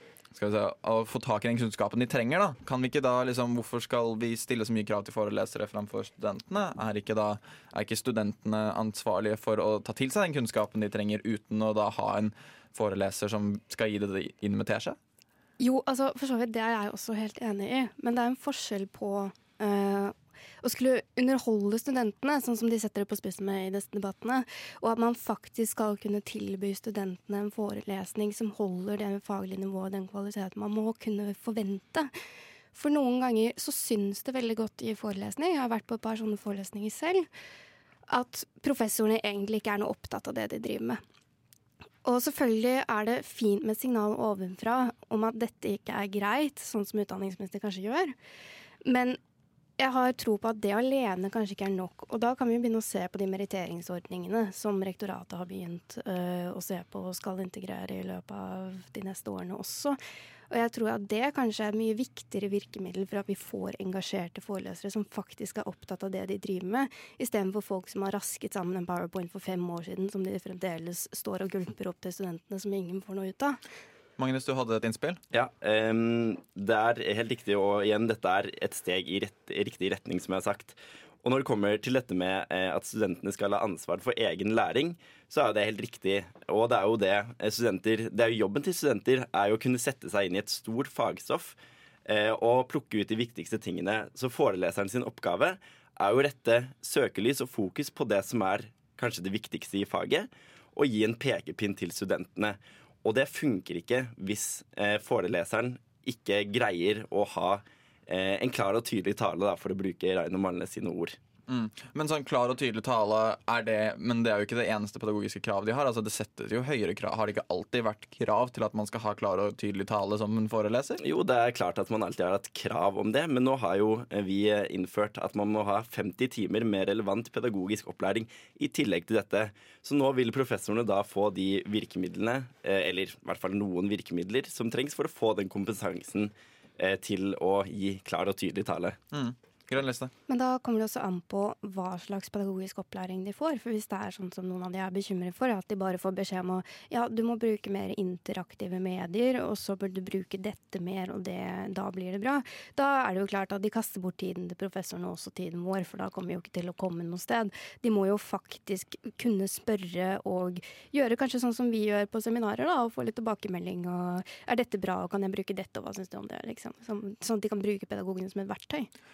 skal vi se, Å få tak i den kunnskapen de trenger. da Kan vi ikke da liksom Hvorfor skal vi stille så mye krav til forelesere framfor studentene? Er ikke da Er ikke studentene ansvarlige for å ta til seg den kunnskapen de trenger, uten å da ha en foreleser som skal gi det inn med teskje? Jo, altså for så vidt det er jeg også helt enig i, men det er en forskjell på uh, å skulle underholde studentene, sånn som de setter det på spissen med i disse debattene, og at man faktisk skal kunne tilby studentene en forelesning som holder det faglige nivået, den kvaliteten man må kunne forvente. For noen ganger så syns det veldig godt i forelesning, jeg har vært på et par sånne forelesninger selv, at professorene egentlig ikke er noe opptatt av det de driver med. Og selvfølgelig er det fint med signal ovenfra om at dette ikke er greit, sånn som utdanningsminister kanskje gjør. Men jeg har tro på at det alene kanskje ikke er nok. Og da kan vi begynne å se på de meritteringsordningene som rektoratet har begynt øh, å se på og skal integrere i løpet av de neste årene også. Og jeg tror at det kanskje er et mye viktigere virkemiddel for at vi får engasjerte forelesere som faktisk er opptatt av det de driver med, istedenfor folk som har rasket sammen en powerpoint for fem år siden, som de fremdeles står og gulper opp til studentene, som ingen får noe ut av. Magnus, du hadde et innspill? Ja, um, det er helt riktig. Og igjen, dette er et steg i, rett, riktig retning, som jeg har sagt. Og når det kommer til dette med eh, at studentene skal ha ansvar for egen læring, så er det helt riktig. Og det er jo det eh, studenter Det er jo jobben til studenter er jo å kunne sette seg inn i et stort fagstoff eh, og plukke ut de viktigste tingene. Så foreleseren sin oppgave er jo rette søkelys og fokus på det som er kanskje det viktigste i faget, og gi en pekepinn til studentene. Og det funker ikke hvis eh, foreleseren ikke greier å ha Eh, en klar og tydelig tale, da, for å bruke Reino Malnes sine ord. Mm. Men sånn klar og tydelig tale er det Men det er jo ikke det eneste pedagogiske kravet de har. Altså Det settes jo høyere krav. Har det ikke alltid vært krav til at man skal ha klar og tydelig tale som en foreleser? Jo, det er klart at man alltid har hatt krav om det, men nå har jo vi innført at man må ha 50 timer med relevant pedagogisk opplæring i tillegg til dette. Så nå vil professorene da få de virkemidlene, eh, eller i hvert fall noen virkemidler, som trengs for å få den kompetansen Eh, til å gi klar og tydelig tale. Mm. Men da kommer det også an på hva slags pedagogisk opplæring de får. For hvis det er sånn som noen av de er bekymret for, at de bare får beskjed om å ja, du må bruke mer interaktive medier, og så bør du bruke dette mer, og det, da blir det bra. Da er det jo klart at de kaster bort tiden til professoren og også tiden vår, for da kommer vi jo ikke til å komme noe sted. De må jo faktisk kunne spørre og gjøre kanskje sånn som vi gjør på seminarer, da, og få litt tilbakemelding og er dette bra, og kan jeg bruke dette, og hva syns du om det? Liksom. Sånn, sånn at de kan bruke pedagogene som et verktøy.